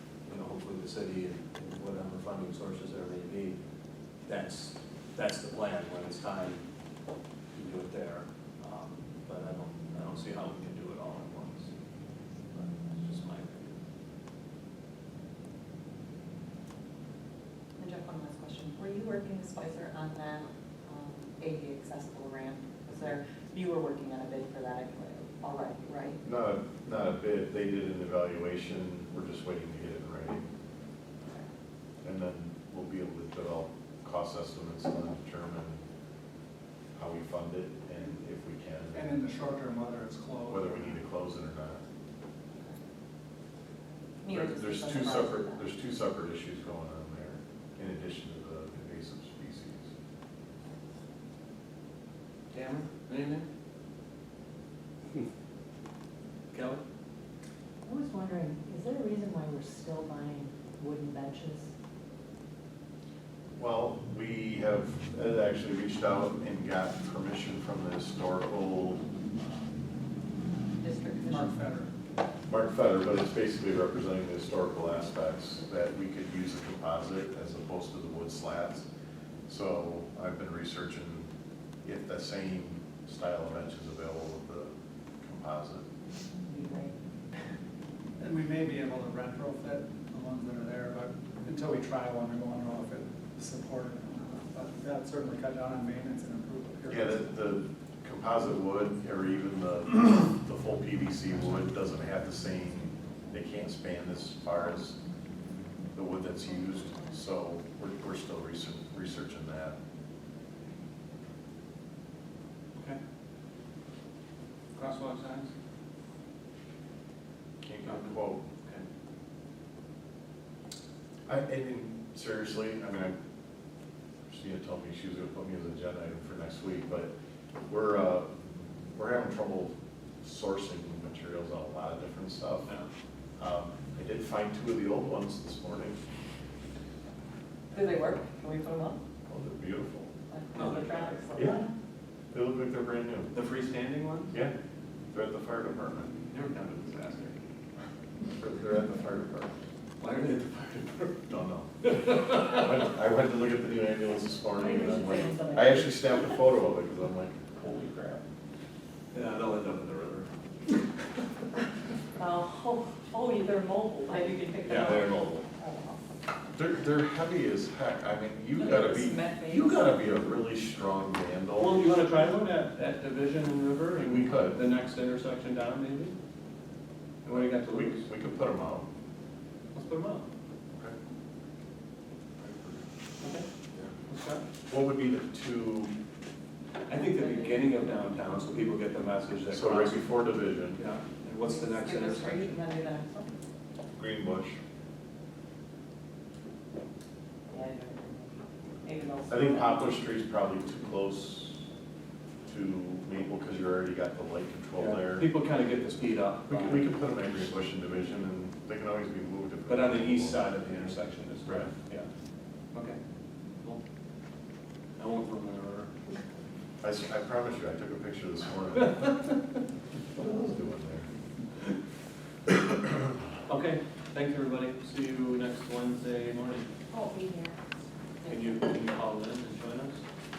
you know, hopefully the city and and whatever funding sources there may be. That's, that's the plan, when it's time, you do it there. Um, But I don't, I don't see how we can do it all at once. But that's just my opinion. And Jeff, one last question. Were you working with Spicer on that um, ADA accessible ramp? Was there, you were working on a bid for that anyway, already, right? Not, a- not a bid, they did an evaluation, we're just waiting to get it ready, and then we'll be able to develop cost estimates and then determine how we fund it, and if we And can, in the short term, whether it's closed. whether we need to close it or not. Neither There- does There's this two one, right? separate, there's two separate issues going on there, in addition to the invasive species. Tamara, anything? Kelly? I was wondering, is there a reason why we're still buying wooden benches? Well, we have uh, actually reached out and got permission from the historical District Mark commission. Feder. Mark Fetter, but it's basically representing the historical aspects that we could use a composite as opposed to the wood slats. So I've been researching if the same style of bench is available with the composite. Would be great. And we may be able to retrofit the ones that are there, but until we try one, we won't know if it is supported or not. But that certainly cut down on maintenance and improve Yeah, appearance. the, the composite wood or even the, the full PVC wood doesn't have the same, they can't span as far as the wood that's used. So we're, we're still research, researching that. Okay. Crosswalk signs? Can't get a quote. Okay. I, I mean, seriously, I mean, I- Christina told me she was gonna put me as an agenda item for next week, but we're, uh, we're having trouble sourcing materials on a lot of different Uh, stuff. Um, I did find two of the old ones this morning. Do they work? Can we put them up? Oh, they're beautiful. Like, No, the they're- traffic's like- Yeah. They look like they're brand new. The freestanding ones? Yeah, they're at the fire department. They were kind of a disaster. They're- They're at the fire department. Why are they at the fire department? Don't know. I went- I went to look at the new ambulance this morning and I'm Maybe we should say like, something. I actually snapped a photo of it because I'm like, holy crap. Yeah, they'll end up in the river. Oh, oh, they're mobile, like you can pick them Yeah, up. they're mobile. Oh, They're, they're heavy as heck. I mean, you Look at gotta this be, cement base. you gotta be a really strong Well, vandal. you wanna try one at, at Division and River? and We could. The next intersection down, maybe? And what do you got to We, lose? we could put them out. Let's put them up. Okay. Let's try. What would be the two, I think the beginning of downtown, so people get the message that. so right before division, Yeah, and what's the next Skip a street intersection? And then do the next one? Green Bush. Yeah, I do. Maybe they'll. I think Poplar Street's probably too close to Maple because you already got the light control Yeah, there. People kind of get the speed up. We could, we could put them at Green Bush and division and they can always be moved. if- But on the east side of the intersection is Right. right, yeah. Okay. Cool. I won't run the river. I, s- I promise you, I took a picture this morning. What was doing there? Okay, thanks, everybody. See you next Wednesday morning. Oh, be here. Can you, can you call in and